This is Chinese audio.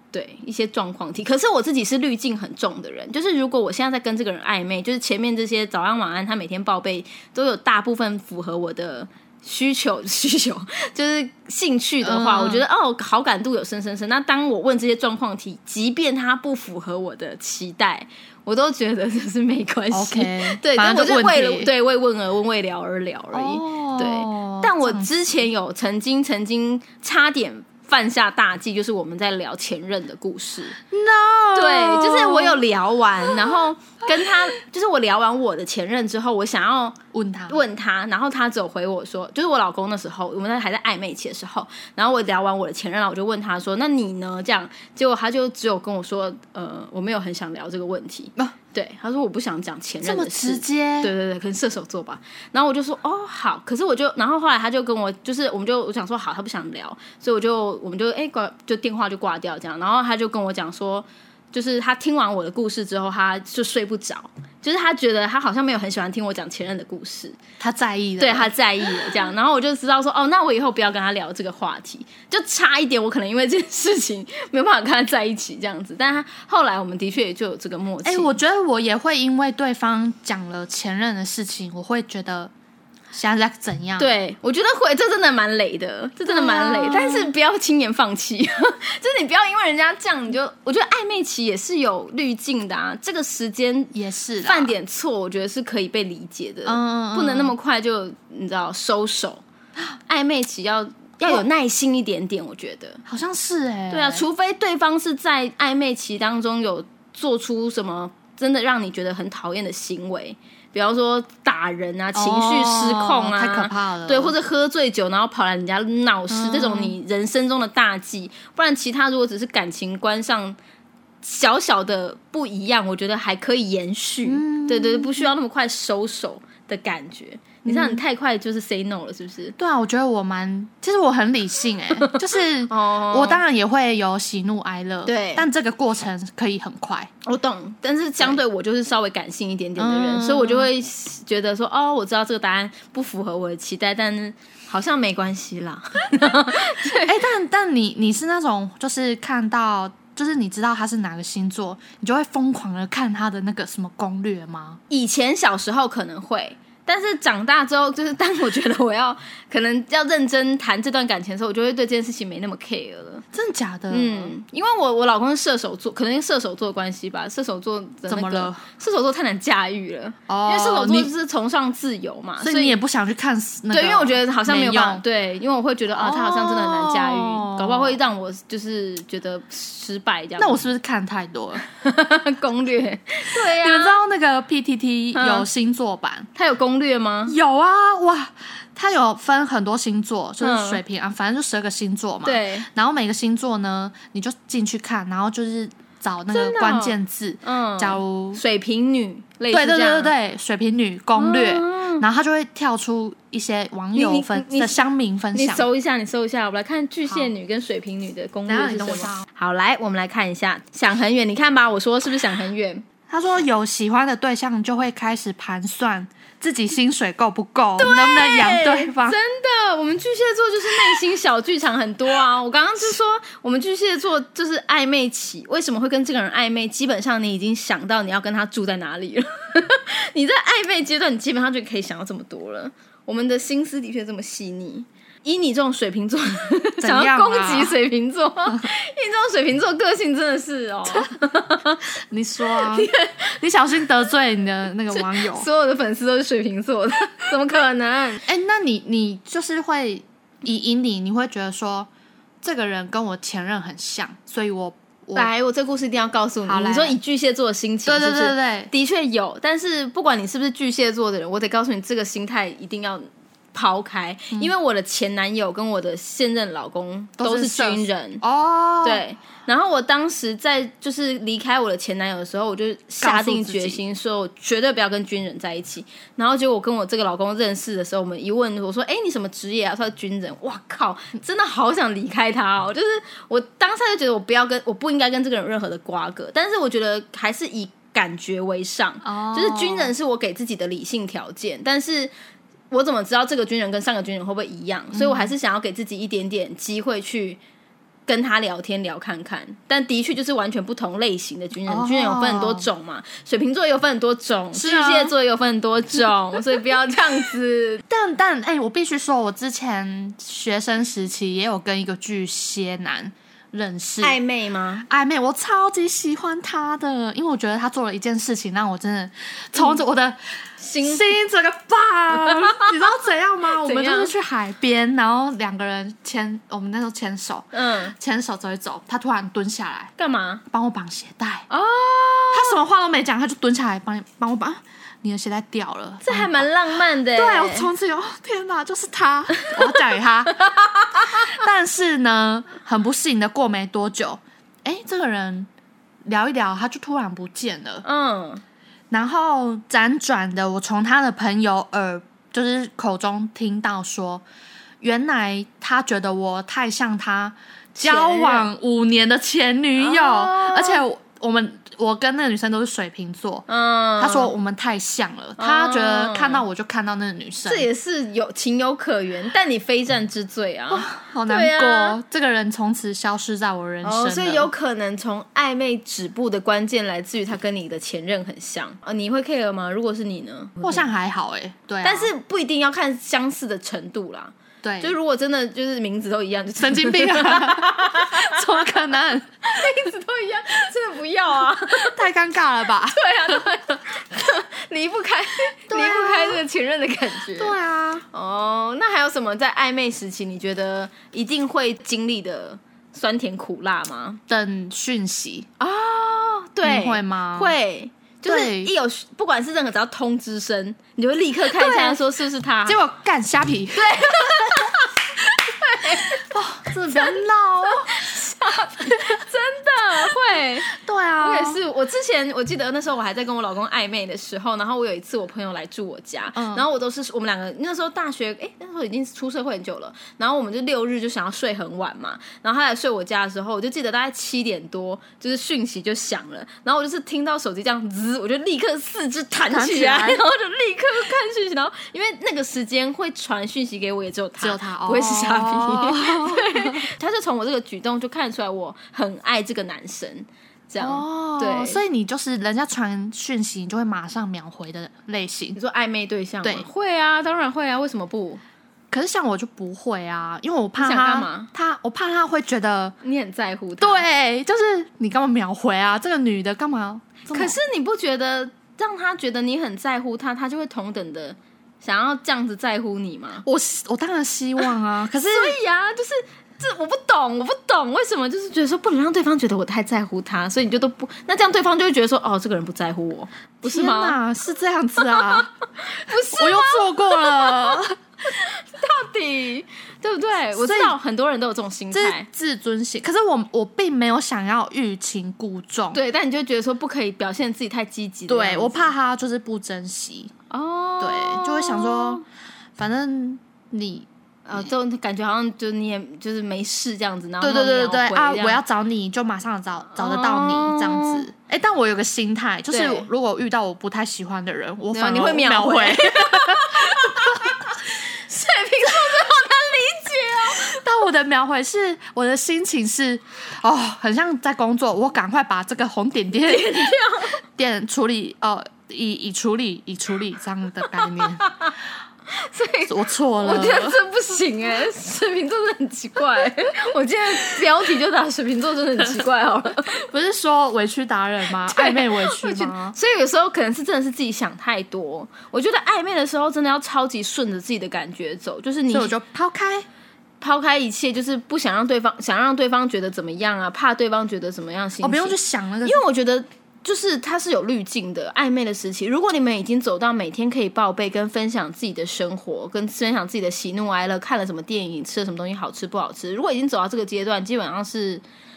对一些状况题。可是我自己是滤镜很重的人，就是如果我现在在跟这个人暧昧，就是前面这些早安晚安，他每天报备都有大部分符合我的。需求 需求就是兴趣的话，嗯我觉得哦，好感度有升升升。那当我问这些状况题，即便它不符合我的期待，我都觉得就是没关系。 OK，对，反但正我就这是问为题了对为问而问，为聊而聊而已。哦但我这样之前有曾经曾经差点犯下大忌，就是我们在聊前任的故事。 no，对，就是我有聊完，然后跟他，就是我聊完我的前任之后，我想要问他，问他，然后他只有回我说，就是我老公那时候，我们在还在暧昧期的时候，然后我聊完我的前任了，我就问他说，那你呢？这样，结果他就只有跟我说，呃，我没有很想聊这个问题。啊对，他说我不想讲前这任么的事直。接，对对对，可能射手座吧。然后我就说哦好，可是我就，然后后来他就跟我，就是我们就我想说好，他不想聊，所以我就我们就哎挂就电话就挂掉这样。然后他就跟我讲说，就是他听完我的故事之后，他就睡不着，就是他觉得他好像没有很喜欢听我讲前任的故事，他在意的，对他在意了这样。然后我就知道说哦，那我以后不要跟他聊这个话题，就差一点我可能因为这件事情没有办法跟他在一起这样子。但他后来我们的确也就有这个默契。哎、我觉得我也会因为对方讲了前任的事情，我会觉得现在在怎样？，对，我觉得会，这真的蛮累的，这真的蛮累。对啊但是不要轻言放弃， 就是你不要因为人家这样你就，哎我觉得暧昧期也是有滤镜的啊。这个时间也是啦犯，点错，我觉得是可以被理解的，嗯嗯嗯不能那么快就你知道收手。 暧昧期要要有耐心一点点，我觉得。好像是哎、对啊，除非对方是在暧昧期当中有做出什么真的让你觉得很讨厌的行为，比方说打人啊、情绪失控啊，哦太可怕了对，或者喝醉酒然后跑来人家闹事，这种你人生中的大忌。不然其他如果只是感情观上小小的不一样，我觉得还可以延续。对对，对不需要那么快收手的感觉。你这样你太快就是 say no 了，是不是？对啊，我觉得我蛮，其实我很理性哎、就是 哦我当然也会有喜怒哀乐，对但这个过程可以很快，我懂，但是相对我就是稍微感性一点点的人，嗯所以我就会觉得说，哦，我知道这个答案不符合我的期待，但是好像没关系啦。哎、但但你你是那种就是看到。就是你知道他是哪个星座，你就会疯狂的看他的那个什么攻略吗？以前小时候可能会，但是长大之后，就是当我觉得我要可能要认真谈这段感情的时候，我就会对这件事情没那么 care 了。真的假的？，哦嗯，因为我我老公是射手座，可能是射手座的关系吧，射手座的、那个、怎么了？射手座太难驾驭了，哦，因为射手座就你是崇尚自由嘛，所以你也不想去看那个对，因为我觉得好像没有办法，用对，因为我会觉得啊，他好像真的很难驾驭，哦搞不好会让我就是觉得失败这样。那我是不是看太多了？ 攻 略，对你们呀、知道那个 PTT 嗯有星座版？他有攻略吗？有啊，哇，它有分很多星座，就嗯是水瓶啊，反正就十二个星座嘛。。对，然后每个星座呢，你就进去看，然后就是找那个真的哦关键字，嗯，假如水瓶女类似对对这对对样对，水瓶女攻略，嗯然后它就会跳出一些网你友你分你的乡民分你享。搜一下，你搜一下，我们来看巨蟹女跟水瓶女的攻略等一下是你什等我一下么哦。好，来，我们来看一下，想很远，你看吧，我说是不是想很远？他说有喜欢的对象就会开始盘算自己薪水够不够，能不能养对方。真的，我们巨蟹座就是内心小剧场很多啊。 我刚刚就说，我们巨蟹座就是暧昧期，为什么会跟这个人暧昧？基本上你已经想到你要跟他住在哪里了。 你在暧昧阶段，你基本上就可以想到这么多了。我们的心思的确这么细腻。以你这种水 瓶座，怎想要样啊攻击水瓶座， 以你这种水瓶座个性啊真的是哦， 你说啊，你小心得罪你的那个网 友。所有的粉丝都是水瓶座的， 怎么可能？哎、那你你就是会以以你，你会觉得说这个人跟我前任很像，所以我我 来，我这故事一定要告诉好你。来你说以巨蟹座的心情，对是对不对是对对，的确有，但是不管你是不是巨蟹座的人，我得告诉你，这个心态一定要抛开，因为我的前男友跟我的现任老公嗯都都是是射军人。哦，，对，然后我当时在就是离开我的前男友的时候，我就下定决心说，我绝对不要跟军人在一起。然后结果我跟我这个老公认识的时候，我们一问我说：“哎，你什么职业啊？”他说：“军人。”哇靠，真的好想离开他哦！就是我当下就觉得我不要跟我不应该跟这个人有任何的瓜葛，但是我觉得还是以感觉为上。哦，就是军人是我给自己的理性条件，但是我怎么知道这个军人跟上个军人会不会一样？嗯所以我还是想要给自己一点点机会去跟他聊天聊看看。但的确就是完全不同类型的军人，哦军人有分很多种嘛，水瓶座也有分很多种，是巨啊蟹座也有分很多 种，所以不要这样子。但但哎、我必须说，我之前学生时期也有跟一个巨蟹男认识暧昧吗？暧昧，我超级喜欢他的，因为我觉得他做了一件事情让我真的从我的心嗯心整个爆，你知道 怎样吗？我们怎就样是去海边，然后两个人牵，我们那时候牵手，嗯，牵手走一走，他突然蹲下来干嘛？帮我绑鞋带，哦，他什么话都没讲，他就蹲下来帮你帮我绑，啊你的鞋带掉了，这还蛮浪漫的。欸对，我从此有哦天哪，就是他， 我要嫁给他。但是呢，很不幸的，过没多久，哎，这个人聊一聊，他就突然不见了。嗯然后辗转的，我从他的朋友耳，就是口中听到说，原来他觉得我太像他交往五年的前女友，哦而且我我们我跟那个女生都是水瓶座。嗯，他说我们太像了，他觉得看到我就看到那个女生，这也是有情有可原，但你非战之罪啊。好难对过，啊这个人从此消失在我人生了、哦，所以有可能从暧昧止步的关键来自于他跟你的前任很像啊、你会 care 吗？如果是你呢？我好像还好哎、对啊、但是不一定要看相似的程度啦。对，就如果真的就是名字都一样，就神经病 啊， 怎么可能？名字都一样，真的不要啊！太尴尬了吧？对啊，对啊离不开，对离啊不开这个前任的感觉。对啊，哦，那还有什么在暧昧时期你觉得一定会经历的酸甜苦辣吗？等讯息，哦，对，你会吗？，会，就是对一有不管是任何只要通知声，你就会立刻看一下说是不是他。结果干虾皮， 对，哦，真的不要闹哦，真的会，对啊，我也，是。我之前我记得那时候我还在跟我老公暧昧的时候，然后我有一次我朋友来住我家，嗯然后我都是我们两个那时候大学，哎、那时候已经出社会很久了，然后我们就六日就想要睡很晚嘛，然后他来睡我家的时候，我就记得大概七点多，就是讯息就响了，然后我就是听到手机这样滋，我就立刻四肢弹弹起起来，来然后就立刻看讯息，然后因为那个时间会传讯息给我也只有他，只有他，哦、不会是 傻逼。他就从我这个举动就看得出来我很爱这个男生，这样。哦，对所以你就是人家传讯息，你就会马上秒回的类型你。说暧昧对象吗对会啊，当然会啊，为什么不？可是像我就不会啊，因为我怕你想干他嘛，他我怕他会觉得你很在乎他。，对，就是你干嘛秒回啊？这个女的干嘛这么？可是你不觉得让他觉得你很在乎他，他就会同等的想要这样子在乎你吗？我希我当然希望 啊，可是所以啊，就是。这我不懂，我不懂为什么就是觉得说不能让对方觉得我太在乎他，所以你就都不那这样对方就会觉得说哦，这个人不在乎我，不是天吗？哪是这样子啊？ 不是，我又错过了， 到底对不对？我所以知道很多人都有这种心这是态，自尊心。可是我我并没有想要欲擒故纵，对，但你就觉得说不可以表现自己太积极的对，样子，我怕他就是不珍惜，哦，对，就会想说，反正你呃，就感觉好像就你也就是没事这样子，然后对对对那种对秒对回啊，这样我要找你就马上找找得到你、哦这样子。哎，但我有个心态，就是对如果遇到我不太喜欢的人，我对啊反而你会秒秒回回水瓶座真的好难理解哦。但我的描绘是，我的心情是，哦，很像在工作，我赶快把这个红点点点处理，呃，以以处理以处理这样的概念。 所以我错了， 我觉得这不行哎， 水瓶座真的很奇怪。欸 我今天标题就打水瓶座真的很奇怪好了。不是说委屈达人吗？暧昧委屈吗？所以有时候可能是真的是自己想太多。我觉得暧昧的时候真的要超级顺着自己的感觉走，就是你所以我就抛开，哦抛开一切，就是不想让对方想让对方觉得怎么样啊，怕对方觉得怎么样心我、情。不用去想那个，因为我觉得就是它是有滤镜的，暧昧的时期，如果你们已经走到每天可以报备跟分享自己的生活，跟分享自己的喜怒哀乐，看了什么电影，吃了什么东西，好吃不好吃，如果已经走到这个阶段，基本上是。